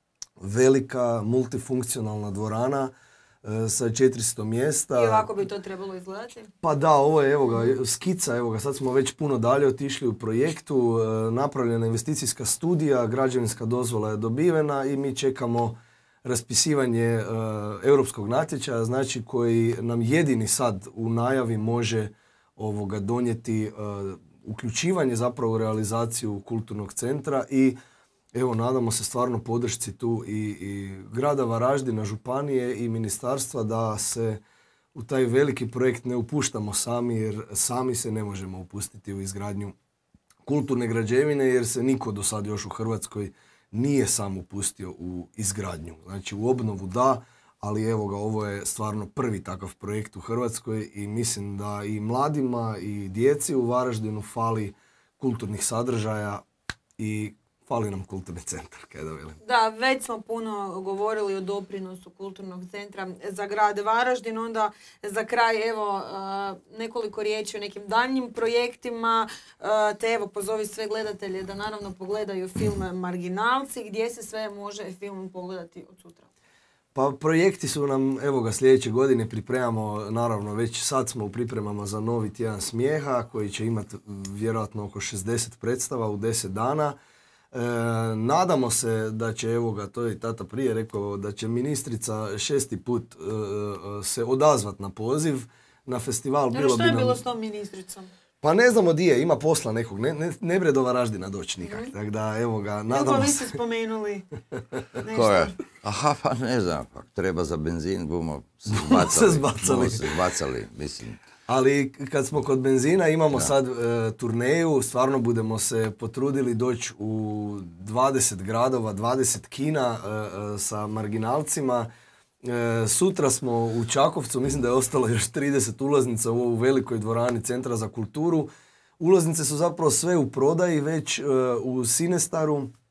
velika multifunkcionalna dvorana e, sa 400 mjesta. I ovako bi to trebalo izgledati? Pa da, ovo je evo ga, skica, evo ga, sad smo već puno dalje otišli u projektu, e, napravljena investicijska studija, građevinska dozvola je dobivena i mi čekamo raspisivanje e, europskog natječaja, znači koji nam jedini sad u najavi može ovoga donijeti uključivanje zapravo u realizaciju kulturnog centra i Evo, nadamo se stvarno podršci tu i, i grada Varaždina, županije i ministarstva da se u taj veliki projekt ne upuštamo sami jer sami se ne možemo upustiti u izgradnju kulturne građevine jer se niko do sad još u Hrvatskoj nije sam upustio u izgradnju. Znači u obnovu da, ali evo ga, ovo je stvarno prvi takav projekt u Hrvatskoj i mislim da i mladima i djeci u Varaždinu fali kulturnih sadržaja i fali nam kulturni centar, kaj da velim. Da, već smo puno govorili o doprinosu kulturnog centra za grad Varaždin, onda za kraj evo nekoliko riječi o nekim daljnjim projektima, te evo pozovi sve gledatelje da naravno pogledaju film Marginalci, gdje se sve može film pogledati od sutra. Pa projekti su nam, evo ga, sljedeće godine pripremamo, naravno već sad smo u pripremama za novi tjedan smijeha koji će imati vjerojatno oko 60 predstava u 10 dana. E, nadamo se da će, evo ga, to je i tata prije rekao, da će ministrica šesti put e, se odazvat na poziv na festival. Bilo što je bilo s tom ministricom? Pa ne znamo di je, ima posla nekog, ne, ne, ne bre do Varaždina doći nikak, mm tako da evo ga, nadamo se. vi ste spomenuli Ko je? Aha, pa ne znam, pa treba za benzin, bumo se zbacali. se zbacali. se zbacali, mislim. Ali kad smo kod benzina imamo sad e, turneju, stvarno budemo se potrudili doći u 20 gradova, 20 kina e, e, sa marginalcima. sutra smo u Čakovcu, mislim da je ostalo još 30 ulaznica u ovu velikoj dvorani Centra za kulturu. Ulaznice su zapravo sve u prodaji već u Sinestaru,